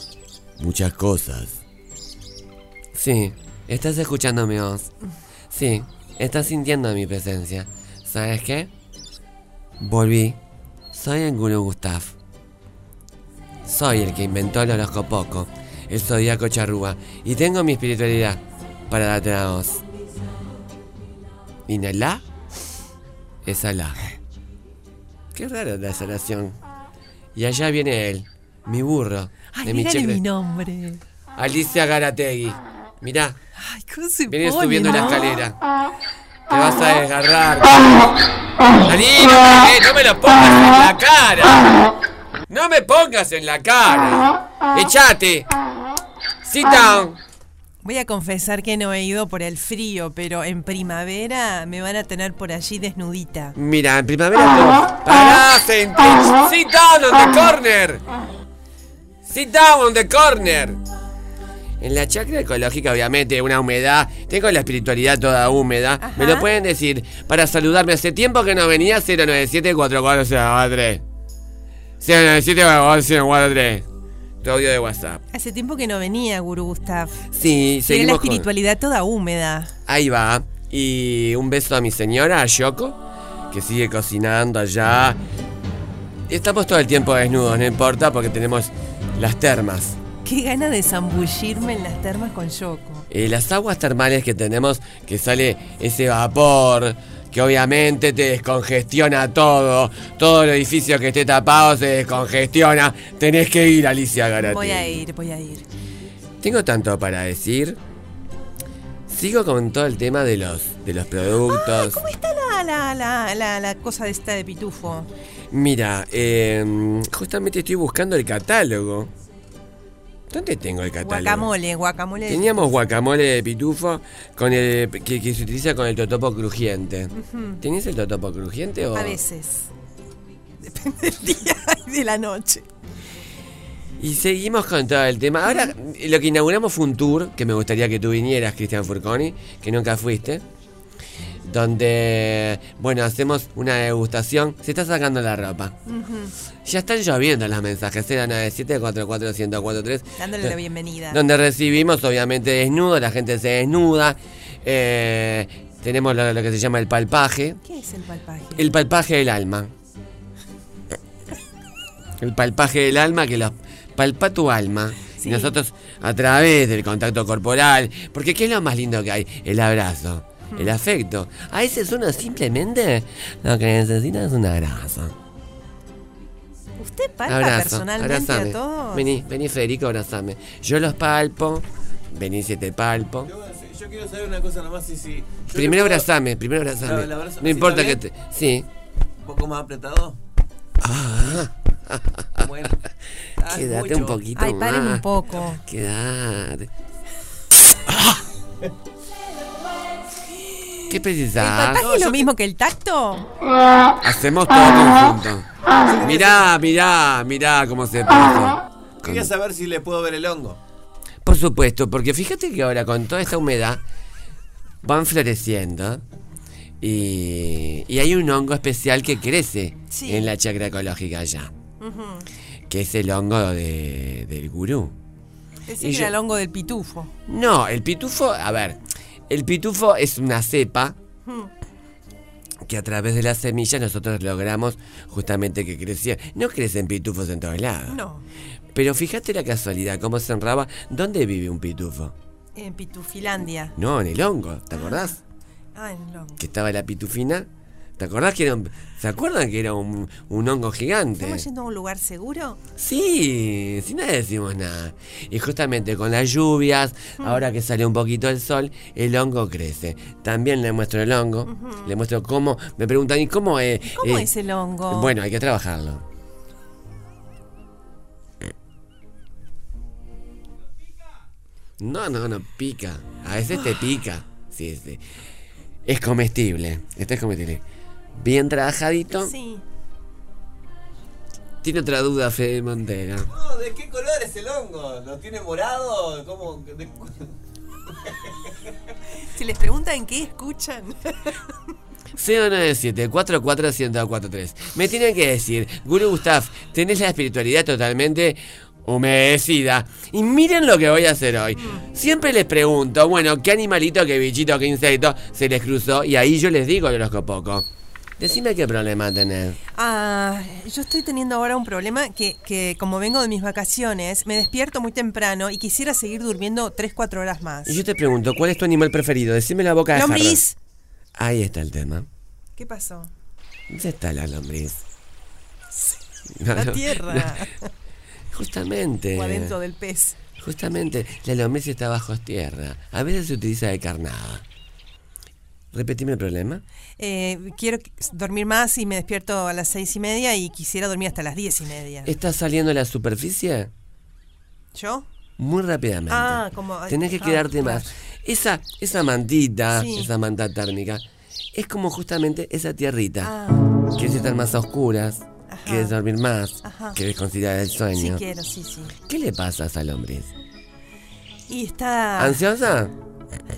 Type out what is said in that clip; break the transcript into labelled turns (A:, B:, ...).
A: muchas cosas. Sí, estás escuchando mi voz. Sí, estás sintiendo mi presencia. ¿Sabes qué? Volví. Soy el Guru Gustav. Soy el que inventó el horóscopo, el zodiaco charrúa, y tengo mi espiritualidad para darte a vos. Inhalá, exhalá. Qué rara la exhalación. Y allá viene él, mi burro,
B: Ay,
A: de mi
B: dígale
A: checre-
B: mi nombre.
A: Alicia Garategui. Mirá,
B: Ay, ¿cómo se
A: viene
B: pone,
A: subiendo la
B: no?
A: escalera. Te vas a desgarrar. Alina, eh, no me lo pongas en la cara. No me pongas en la cara. Echate. Sit down.
B: Voy a confesar que no he ido por el frío, pero en primavera me van a tener por allí desnudita.
A: Mira, en primavera te... Pará, senté. Sit down on the corner. Sit down on the corner. En la chacra ecológica, obviamente, una humedad. Tengo la espiritualidad toda húmeda. Me lo pueden decir. Para saludarme hace tiempo que no venía 097 44 097 44 093. Tu audio de WhatsApp.
B: Hace tiempo que no venía, Guru Gustav.
A: Sí,
B: Tiene la
A: seguimos con-
B: espiritualidad toda húmeda.
A: Ahí va. Y un beso a mi señora, a Yoko, que sigue cocinando allá. Estamos todo el tiempo desnudos, no importa, porque tenemos las termas.
B: Qué gana de zambullirme en las termas con Yoko.
A: Eh, las aguas termales que tenemos, que sale ese vapor, que obviamente te descongestiona todo. Todo el edificio que esté tapado se descongestiona. Tenés que ir, Alicia Garate.
B: Voy a ir, voy a ir.
A: Tengo tanto para decir. Sigo con todo el tema de los, de los productos.
B: ¿Cómo está la, la, la, la, la cosa esta de pitufo?
A: Mira, eh, justamente estoy buscando el catálogo. ¿Dónde tengo el catálogo?
B: Guacamole, guacamole.
A: Teníamos guacamole de pitufo con el que, que se utiliza con el totopo crujiente.
B: Ujú.
A: ¿Tenés el totopo crujiente o...?
B: A veces. Depende del día y de la noche.
A: Y seguimos con todo el tema. Ahora, lo que inauguramos fue un tour, que me gustaría que tú vinieras, Cristian Furconi, que nunca fuiste. Donde, bueno, hacemos una degustación. Se está sacando la ropa. Ya están lloviendo los mensajes, 097 44143
B: Dándole la bienvenida.
A: Donde recibimos, obviamente, desnudo, la gente se desnuda. eh, tenemos lo, lo que se llama el palpaje.
B: ¿Qué es el palpaje?
A: El palpaje del alma. El palpaje del alma que los palpa tu alma. Y nosotros, a través del contacto corporal, porque ¿qué es lo más lindo que hay? El abrazo,
B: Mm.
A: el afecto. A veces uno simplemente lo que necesita es un abrazo.
B: ¿Usted palpa personalmente
A: abrazame.
B: a todos?
A: Vení, vení Federico, abrazame. Yo los palpo, vení si te palpo.
C: Yo quiero saber una cosa nomás, si... si
A: Primero abrazame, primero abrazame.
C: El abrazo,
A: no
C: ¿así
A: importa
C: está
A: que te...
C: bien?
A: Sí.
C: ¿Un poco más apretado?
A: Ah.
C: Bueno. Ah,
A: Quédate
C: mucho.
A: un poquito
C: Ay,
A: más.
C: paren un poco.
A: Quédate. ¿Qué precisás?
B: ¿Palpaje es lo mismo que el tacto?
A: Hacemos todo conjunto.
C: Ah.
A: Mirá, mirá, mirá cómo se pasa.
C: Quería saber si le puedo ver el hongo.
A: Por supuesto, porque fíjate que ahora con toda esta humedad van floreciendo y, y hay un hongo especial que crece
B: Sí.
A: en la chacra ecológica allá,
B: Ujú.
A: que es el hongo de- del gurú.
B: Pensé
A: Y
B: que
A: yo-
B: era el hongo del pitufo.
A: No, el pitufo, a ver, el pitufo es una cepa
B: Ujú.
A: que a través de las semillas nosotros logramos justamente que creciera. No crecen pitufos en todos lados.
B: No,
A: Pero fíjate la casualidad, cómo se enraba. ¿Dónde vive un pitufo?
B: en Pitufilandia.
A: No, en el hongo, ¿te acordás?
B: Ah, en el hongo.
A: Que estaba la pitufina. ¿Te acordás que era un- ¿Se acuerdan que era un, un hongo gigante?
B: ¿Estamos yendo a un lugar seguro?
A: Sí, si no decimos nada. Y justamente con las lluvias, ahora que sale un poquito el sol, el hongo crece. También le muestro el hongo,
B: Ujú.
A: le muestro cómo, me preguntan, ¿y cómo es?
B: ¿Cómo
A: eh,
B: es el hongo?
A: Bueno, hay que trabajarlo. No, no, no, pica. A veces te pica. Sí, sí. Es comestible. Este es comestible. Bien trabajadito.
B: Sí.
A: Tiene otra duda, Fede Montero.
C: No, ¿de qué color es el hongo? ¿Lo tiene morado? ¿Cómo? De-
B: Si les preguntan qué escuchan.
A: 097 44143 Me tienen que decir, Guru Gustav, tenés la espiritualidad totalmente humedecida. Y miren lo que voy a hacer hoy. Siempre les pregunto, bueno, qué animalito, qué bichito, qué insecto se les cruzó. Y ahí yo les digo el horóscopo. Decime qué problema tenés.
B: Ah, yo estoy teniendo ahora un problema que, que como vengo de mis vacaciones, me despierto muy temprano y quisiera seguir durmiendo 3, 4 horas más.
A: Y yo te pregunto, ¿cuál es tu animal preferido? Decime la boca de jarro.
B: Lombriz.
A: Ahí está el tema.
B: ¿Qué pasó?
A: ¿Dónde está la lombriz?
B: La tierra.
A: Justamente.
B: O adentro del pez.
A: Justamente, la lombriz está bajo tierra. A veces se utiliza de carnada. Repetime el problema.
B: Eh, quiero qu- dormir más y me despierto a las seis y media y quisiera dormir hasta las diez y media.
A: ¿Está saliendo a la superficie?
B: ¿Yo?
A: Muy rápidamente.
B: Ah, como-
A: Tenés que
B: ah,
A: quedarte
B: claro.
A: más. Esa, esa mantita,
B: Sí.
A: esa manta térmica, es como justamente esa tierrita. Quieres estar más a oscuras, quieres dormir más,
B: Ah. Ajá.
A: quieres conciliar el
B: Sí
A: sueño.
B: quiero, sí, sí.
A: ¿Qué le pasa a esa lombriz?
B: Y está,
A: ¿Ansiosa?